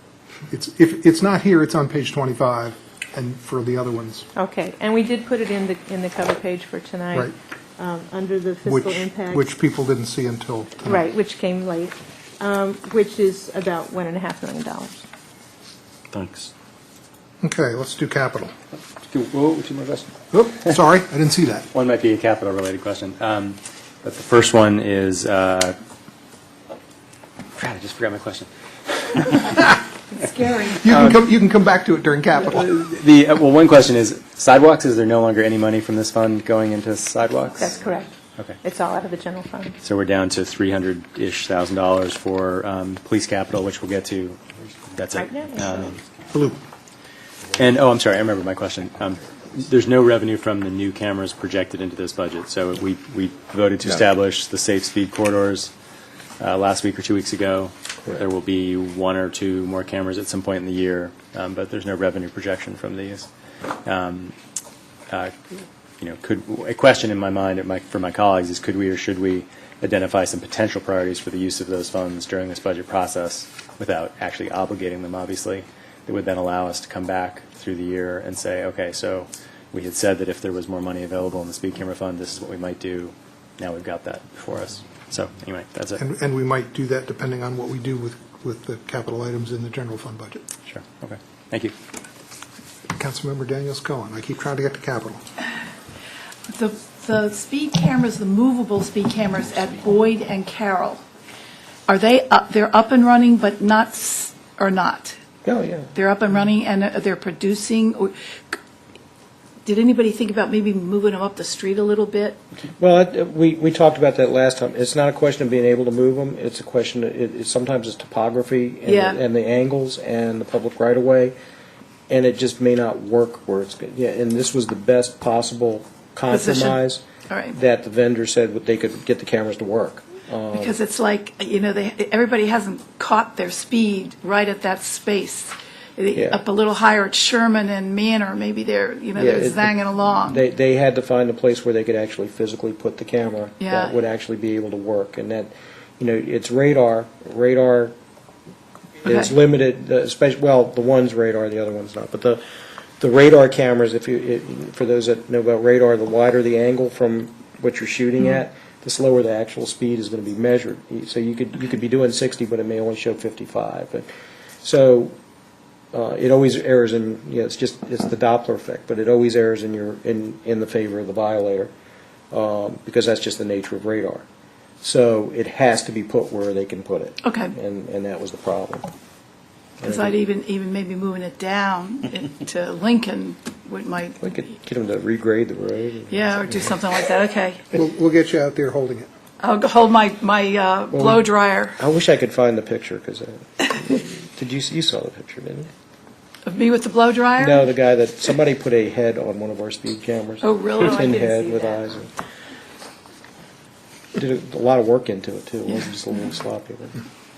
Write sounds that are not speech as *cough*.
it's, if it's not here, it's on page 25, and for the other ones, Okay, and we did put it in the, in the cover page for tonight. Right. um, Under the which, fiscal impact. which people didn't see until tonight. Right, which came late, um, which is about one and a half million dollars. Thanks. Okay, let's do capital. Two, whoa, two more questions. Oop, sorry, I didn't see that. One might be a capital-related question. Um, But the first one is, uh, crap, I just forgot my question. Scary. You can come, you can come back to it during capital. The, uh, well, one question is sidewalks, is there no longer any money from this fund going into sidewalks? That's correct. Okay. It's all out of the general fund. So we're down to 300-ish thousand dollars for um, police capital, which we'll get to. That's it. Right now. Um, Blue. And, oh, I'm sorry, I remember my question. Um, There's no revenue from the new cameras projected into this budget, so we we voted to establish the safe speed corridors uh, last week or two weeks ago. There will be one or two more cameras at some point in the year, um, but there's no revenue projection from these. Um, uh, You know, could, a question in my mind, at my- for my colleagues, is could we or should we identify some potential priorities for the use of those funds during this budget process without actually obligating them, obviously? that would then allow us to come back through the year and say, okay, so we had said that if there was more money available in the speed camera fund, this is what we might do. Now we've got that before us. So anyway, that's it. And, and we might do that depending on what we do with, with the capital items in the general fund budget. Sure. Okay. Thank you. Councilmember Daniels Cohen, I keep trying to get to capital. The, the speed cameras, the movable speed cameras at Boyd and Carroll, are they, up- they're up and running, but not, s- or not? Oh, yeah. They're up and running and uh, they're producing, or, did anybody think about maybe moving them up the street a little bit? Well, it- we, we talked about that last time. It's not a question of being able to move them. It's a question, it, it's- sometimes it's topography and, Yeah. and the angles and the public right of way. And it just may not work where it's, good. yeah, and this was the best possible Position. compromise. All right. That the vendor said what they could get the cameras to work. Because it's like, you know, they, everybody hasn't caught their speed right at that space. They- Yeah. Up a little higher at Sherman and Manor, maybe they're, you know, Yeah, they're it- zanging along. They, they had to find a place where they could actually physically put the camera Yeah. that would actually be able to work. And that, you know, it's radar. Radar is Okay. limited, especially, well, the one's radar, the other one's not. But the, the radar cameras, if you, it- for those that know about radar, the wider the angle from what you're shooting Mm-hmm. at, the slower the actual speed is going to be measured. So you could, you could be doing 60, but it may only show 55. But, so uh, it always errs in, you know, it's just, it's the Doppler effect, but it always errs in your, in, in the favor of the violator, um, because that's just the nature of radar. So it has to be put where they can put it. Okay. And, and that was the problem. Because I'd even, even maybe moving it down *laughs* it- to Lincoln would might, We could get them to regrade the road. yeah, or do something like that, okay. We'll, we'll get you out there holding it. I'll go hold my, my uh, blow dryer I wish I could find the picture, because, *laughs* did you, you saw the picture, didn't of me with the blow you? dryer? No, the guy that, somebody put a head on one of our speed cameras. Oh, really? Oh, I Tin didn't head see with that. eyes. and- Did a a lot of work into it, too. It wasn't just a little sloppy. but-